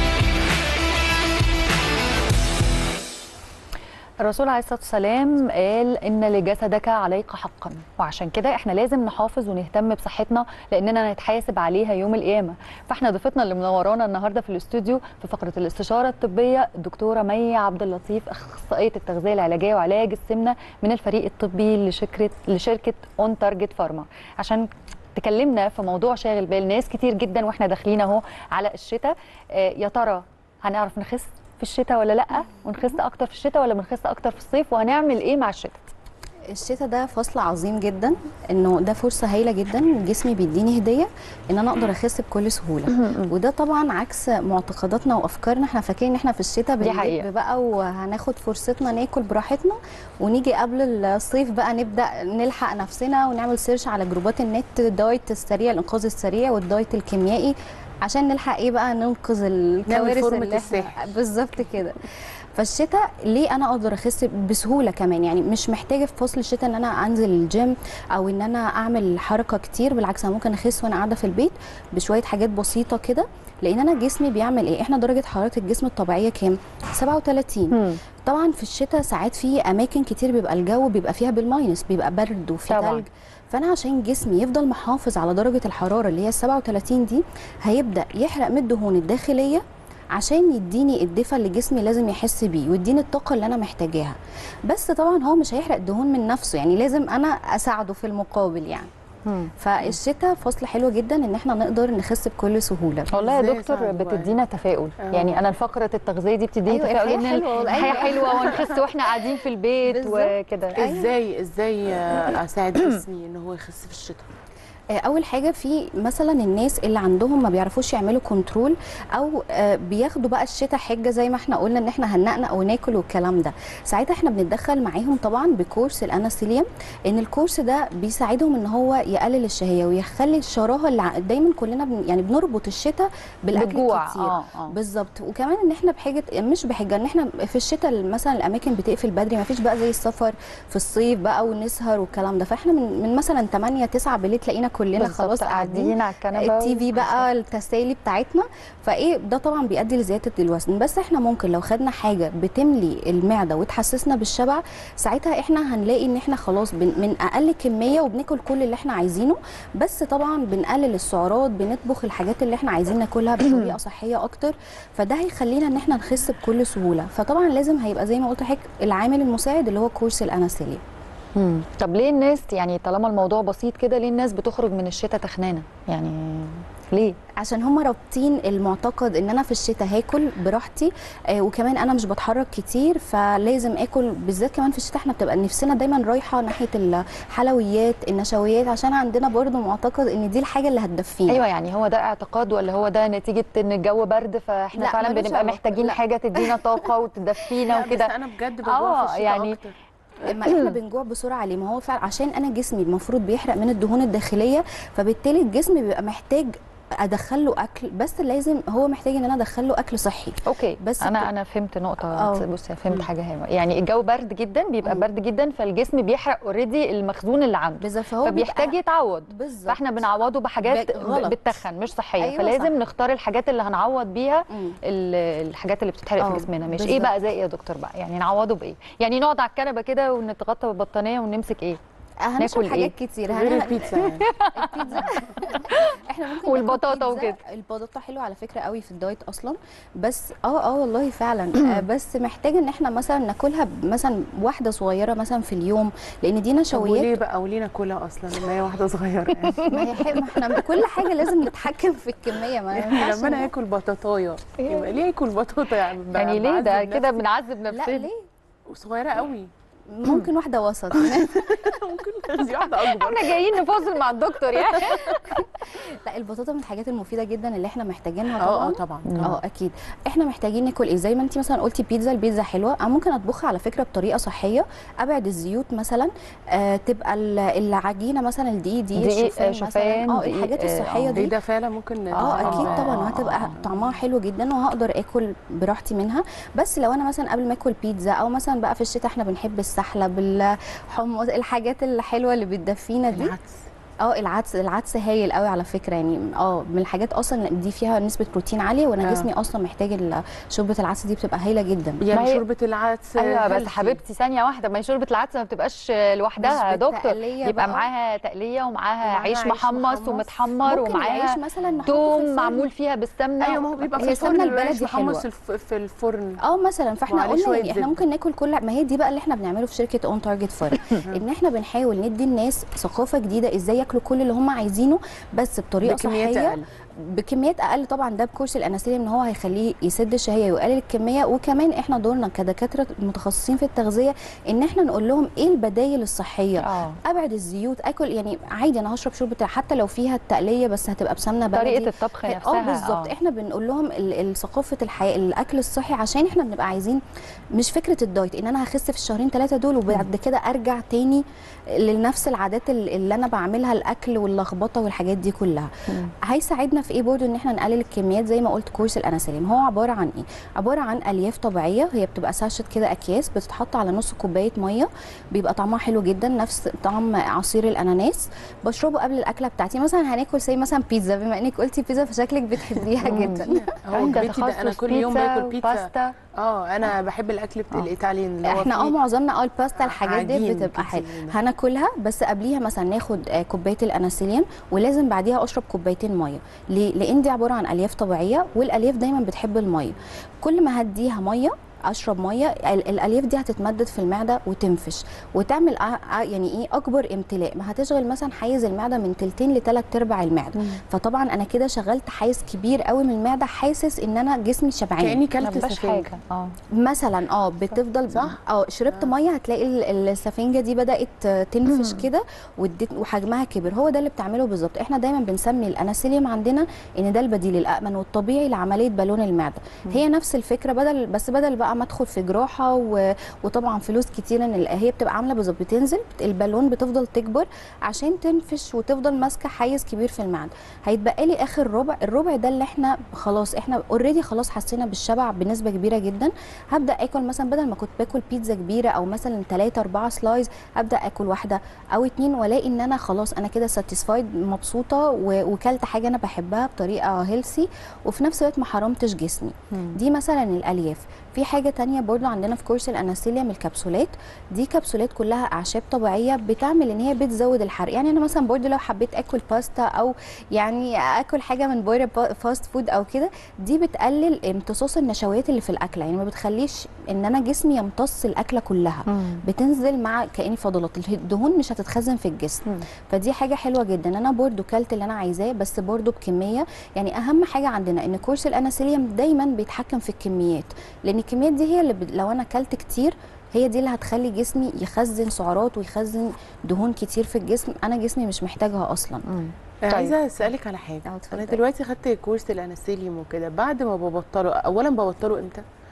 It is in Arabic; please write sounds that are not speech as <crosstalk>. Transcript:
الرسول عليه الصلاة والسلام قال إن لجسدك عليك حقا وعشان كده إحنا لازم نحافظ ونهتم بصحتنا لأننا نتحاسب عليها يوم القيامة. فإحنا ضيفتنا اللي منورانا النهارده في الاستوديو في فقرة الاستشارة الطبية الدكتورة مي عبد اللطيف أخصائية التغذية العلاجية وعلاج السمنة من الفريق الطبي لشركه لشركة اون تارجت فارما عشان تكلمنا في موضوع شاغل بال ناس كتير جدا وإحنا داخلين أهو على الشتاء. آه، يا ترى هنعرف نخس؟ في الشتاء ولا لأ؟ ونخس أكتر في الشتاء ولا بنخس أكتر في الصيف؟ وهنعمل إيه مع الشتاء؟ الشتاء ده فصل عظيم جدا إنه ده فرصة هايلة جدا جسمي بيديني هدية إن أنا أقدر أخس بكل سهولة. وده طبعا عكس معتقداتنا وأفكارنا إحنا فاكرين ان اححنا في الشتاء. بنلب بقى وهناخد فرصتنا ناكل براحتنا ونيجي قبل الصيف بقى نبدأ نلحق نفسنا ونعمل سيرش على جروبات النت الدايت السريع الإنقاذ السريع والدايت الكيميائي. عشان نلحق إيه بقى؟ ننقذ الكوارث اللي الساحل. بالظبط كده. فالشتاء ليه أنا أقدر أخس بسهولة كمان؟ يعني مش محتاجة في فصل الشتاء إن أنا أنزل الجيم أو إن أنا أعمل حركة كتير بالعكس أنا ممكن أخس وأنا قاعدة في البيت بشوية حاجات بسيطة كده. لأن أنا جسمي بيعمل إيه؟ إحنا درجة حرارة الجسم الطبيعية كام؟ 37 طبعا في الشتاء ساعات في أماكن كتير بيبقى الجو بيبقى فيها بالماينس بيبقى برد وفي. ثلج فأنا عشان جسمي يفضل محافظ على درجة الحرارة اللي هي 37 دي هيبدأ يحرق من الدهون الداخلية عشان يديني الدفء اللي جسمي لازم يحس بيه ويديني الطاقة اللي أنا محتاجاها. بس طبعا هو مش هيحرق الدهون من نفسه يعني لازم أنا أساعده في المقابل يعني. فالشتاء فصل حلو جدا إن إحنا نقدر نخس بكل سهولة والله يا دكتور؟ بتدينا تفاؤل آه. يعني أنا فقره التغذية دي بتديني أيوة، تفاؤل الحياة إن حلوة، الحياة أيوة. حلوة ونخس وإحنا قاعدين في البيت. وكده إزاي إزاي آه، أساعد جسمي إن هو يخس في الشتاء أول حاجة في مثلا الناس اللي عندهم ما بيعرفوش يعملوا كنترول أو آه، بياخدوا بقى الشتاء حجة زي ما إحنا قلنا إن إحنا هننقنق وناكل والكلام ده. ساعتها إحنا بنتدخل معاهم طبعا بكورس الاناسيليوم إن الكورس ده بيساعدهم إن هو يقلل الشهية ويخلي الشراهة اللي دايما كلنا بن يعني بنربط الشتاء بالأكل بالجوع الكتير آه آه. بالظبط. وكمان إن إحنا بحاجة مش بحجه إن إحنا في الشتاء مثلا الأماكن بتقفل بدري ما فيش بقى زي السفر في الصيف بقى ونسهر والكلام ده. فإحنا من, من مثلا 8 9 بالليل تلاقينا كلنا خلاص قاعدين. على الكنبة التي في بقى <laughs> التسالي بتاعتنا. فإيه ده طبعا بيؤدي لزيادة الوزن. بس إحنا ممكن لو خدنا حاجة بتملي المعدة وتحسسنا بالشبع ساعتها إحنا هنلاقي إن إحنا خلاص من أقل كمية وبناكل كل اللي إحنا عايزينه. بس طبعا بنقلل السعرات بنطبخ الحاجات اللي إحنا عايزين ناكلها بطريقة <clears throat> صحية أكتر. فده هيخلينا إن إحنا نخس بكل سهولة. فطبعا لازم هيبقى زي ما قلت لحضرتك العامل المساعد اللي هو كورس الاناسيليا مم. طب ليه الناس يعني طالما الموضوع بسيط كده ليه الناس بتخرج من الشتاء تخنانة يعني ليه عشان هم رابطين المعتقد إن أنا في الشتاء هاكل براحتي آه وكمان أنا مش بتحرك كتير فلازم آكل بالذات كمان في الشتاء إحنا بتبقى نفسنا دايما رايحة ناحية الحلويات النشويات عشان عندنا برضو معتقد إن دي الحاجة اللي هتدفينا أيوه يعني هو ده اعتقاد ولا هو ده نتيجة إن الجو برد فإحنا لا، فعلا بنبقى. محتاجين لا. حاجة تدينا طاقة وتدفينا وكده أنا بجد بجوع آه، في الشتاء يعني- أكتر ما إحنا <clears throat> بنجوع بسرعة ليه ما هو فعلا عشان أنا جسمي المفروض بيحرق من الدهون الداخلية فبالتالي الجسم بيبقى محتاج ادخل له أكل بس لازم هو محتاج إن أنا ادخل له أكل صحي. أوكي. بس أنا أنا فهمت نقطة. بصي فهمت حاجة حلوة يعني الجو برد جدا بيبقى مم. برد جدا فالجسم بيحرق اوريدي المخزون اللي عنده. بالظبط فهو فبيحتاج يتعوض. بالظبط. فإحنا بنعوضه بحاجات غلط. بتتخن مش صحية. أيوة فلازم صح. نختار الحاجات اللي هنعوض بيها مم. الحاجات اللي بتتحرق في جسمنا. مش إيه بالظبط. بقى زي إيه يا دكتور بقى؟ يعني نعوضه بإيه؟ يعني نقعد على الكنبة كده ونتغطى بالبطانية ونمسك إيه؟ هنشرب ناكل حاجات إيه؟ كتير. غير البيتزا. يعني <laughs> البيتزا. <laughs> إحنا ممكن والبطاطا. وكده. البطاطا حلوة على فكرة قوي في الدايت أصلا. بس آه آه والله فعلا. آه <clears throat> بس محتاجه إن إحنا مثلا ناكلها مثلا واحدة صغيرة مثلا في اليوم لأن دي نشويات. وليه بقى؟ وليه ناكلها أصلا لما هي واحدة صغيرة يعني؟ <laughs> ما هي ما إحنا كل حاجة لازم نتحكم في الكمية. ما ينفعش لما أنا هاكل بطاطاية يبقى ليه آكل بطاطا؟ يعني يعني ليه؟ ده كده. بنعذب لا نفسنا. ليه؟ وصغيره قوي. ممكن واحدة وسط. <laughs> ممكن تاخدي واحدة أكبر. إحنا جايين نفاصل مع الدكتور يعني. <laughs> لا البطاطا من الحاجات المفيدة جدا اللي إحنا محتاجينها آه آه طبعا. طبعا آه. أكيد. إحنا محتاجين ناكل إيه؟ زي ما انت مثلا قلتي بيتزا البيتزا حلوة. أنا ممكن أطبخها على فكرة بطريقة صحية. أبعد الزيوت مثلا. آه تبقى ال- العجينة مثلا الدقيق دي شوفان، مثلا. آه الحاجات آه، الصحية آه. دي. دي ده فعلا ممكن آه أكيد آه. طبعا. وهتبقى طعمها حلو جدا وهقدر آكل براحتي منها. بس لو أنا مثلا قبل ما اكل بيتزا أو مثلا بقى في الشتاء إحنا بنحب السمك السحلب الحمص الحاجات الحلوة اللي بتدفينا دي. العدس. آه العدس العدس هايل قوي على فكرة يعني آه من الحاجات أصلا دي فيها نسبة بروتين عالية وأنا آه. جسمي أصلا محتاج شوربة العدس دي بتبقى هايلة جدا يعني هي- شوربة العدس أيوه بس. حبيبتي ثانية واحدة ما هي شوربة العدس ما بتبقاش لوحدها يا دكتور يبقى بقى. معاها تقلية ومعاها عيش عيش محمص. ومتحمر ومعاها مثلا توم. معمول فيها بالسمنة أيوه ما هو بيبقى في العيش البلدي محمص في الفرن آه مثلا فإحنا قلنا يعني إحنا. ممكن ناكل كل ما هي دي بقى اللي إحنا بنعمله في شركة اون تارجت فارم إن إحنا بنحاول ندي الناس ثقافة جديدة إزاي ياكلوا كل اللي هم عايزينه بس بطريقة صحية. أقل. بكميات أقل طبعا ده بكورس الاناسيليا إن هو هيخليه يسد الشهية ويقلل الكمية. وكمان إحنا دورنا كدكاترة متخصصين في التغذية إن إحنا نقول لهم إيه البدايل الصحية. آه. أبعد الزيوت آكل يعني عادي أنا هشرب شوربة حتى لو فيها التقلية بس هتبقى بسمنة بلدي. طريقة الطبخ نفسها آه. بالظبط إحنا بنقول لهم ثقافة الحياة الأكل الصحي عشان إحنا بنبقى عايزين مش فكرة الدايت إن أنا هخس في الشهرين ثلاثة دول وبعد كده أرجع تاني لنفس العادات ال- اللي أنا بعملها الأكل واللخبطة والحاجات دي كلها. مم. في إيه برضو ان إحنا نقلل الكميات زي ما قلت كورس الاناسيليم هو عبارة عن إيه؟ عبارة عن ألياف طبيعية هي بتبقى ساشت كده أكياس بتتحط على نص كوباية مية بيبقى طعمها حلو جدا نفس طعم عصير الأناناس. بشربه قبل الأكلة بتاعتي. مثلا هناكل زي مثلا بيتزا بما إنك قلتي بيتزا فشكلك بتحبيها. جدا. <laughs> بيتي ده أنا تخصص كل يوم باكل بيتزا آه أنا بحب الأكل بتاع آه. الإيطاليان اللي هو إحنا آه معظمنا آه الباستا الحاجات دي بتبقى حلوة. هناكلها بس قبليها مثلا ناخد آه، كوباية الاناسيليوم ولازم بعديها أشرب كوبايتين مية. ليه؟ لأن دي عبارة عن ألياف طبيعية والألياف دايما بتحب المية. كل ما هديها مية أشرب مية ال- الألياف دي هتتمدد في المعدة وتنفش. وتعمل يعني إيه أكبر امتلاء. ما هتشغل مثلا حيز المعدة من تلتين لثلاث أرباع المعدة. فطبعا أنا كده شغلت حيز كبير قوي من المعدة حاسس إن أنا جسمي شبعان. كأني كلت حاجة. آه. مثلا آه بتفضل صح؟ آه شربت آه. مية هتلاقي ال- السفنجة دي بدأت تنفش مم. كده وحجمها كبر هو ده اللي بتعمله بالظبط. إحنا دايما بنسمي الأناسيليوم عندنا إن ده البديل الأمن والطبيعي لعملية بالون المعدة. هي نفس الفكرة بدل بس بدل بقى ما ادخل في جراحة و... وطبعا فلوس كتير إن هي بتبقى عاملة بالظبط بتنزل البالون بتفضل تكبر عشان تنفش وتفضل ماسكة حيز كبير في المعدة. هيتبقى لي آخر ربع الربع ده اللي إحنا خلاص إحنا اوريدي خلاص حسينا بالشبع بنسبة كبيرة جدا. هبدأ آكل مثلا بدل ما كنت باكل بيتزا كبيرة أو مثلا 3 4 سلايز ابدا آكل واحدة أو اتنين وألاقي إن أنا خلاص أنا كده ساتيسفايد مبسوطة وكلت حاجة أنا بحبها بطريقة هيلسي وفي نفس الوقت ما حرمتش جسمي. دي مثلا الألياف. في حاجة تانية برضو عندنا في كورس الاناسيليوم الكبسولات. دي كبسولات كلها أعشاب طبيعية بتعمل إن هي بتزود الحرق. يعني أنا مثلا برضو لو حبيت آكل باستا أو يعني آكل حاجة من بره فاست فود أو كده دي بتقلل امتصاص النشويات اللي في الاكله يعني ما بتخليش إن أنا جسمي يمتص الأكلة كلها. مم. بتنزل مع كأني فضلات. الدهون مش هتتخزن في الجسم. مم. فدي حاجة حلوة جدا. أنا برضو كلت اللي أنا عايزاه بس برضو بكمية. يعني أهم حاجة عندنا إن كورس الاناسيليوم دايما بيتحكم في الكميات. لأن الكميات دي هي اللي ب... لو أنا كلت كتير هي دي اللي هتخلي جسمي يخزن سعرات ويخزن دهون كتير في الجسم أنا جسمي مش محتاجها أصلا مم. طيب. طيب. عايزة أسألك على حاجة آه أنا. دلوقتي خدت كورس الأنستيليوم وكده بعد ما ببطله اولا ببطله إمتى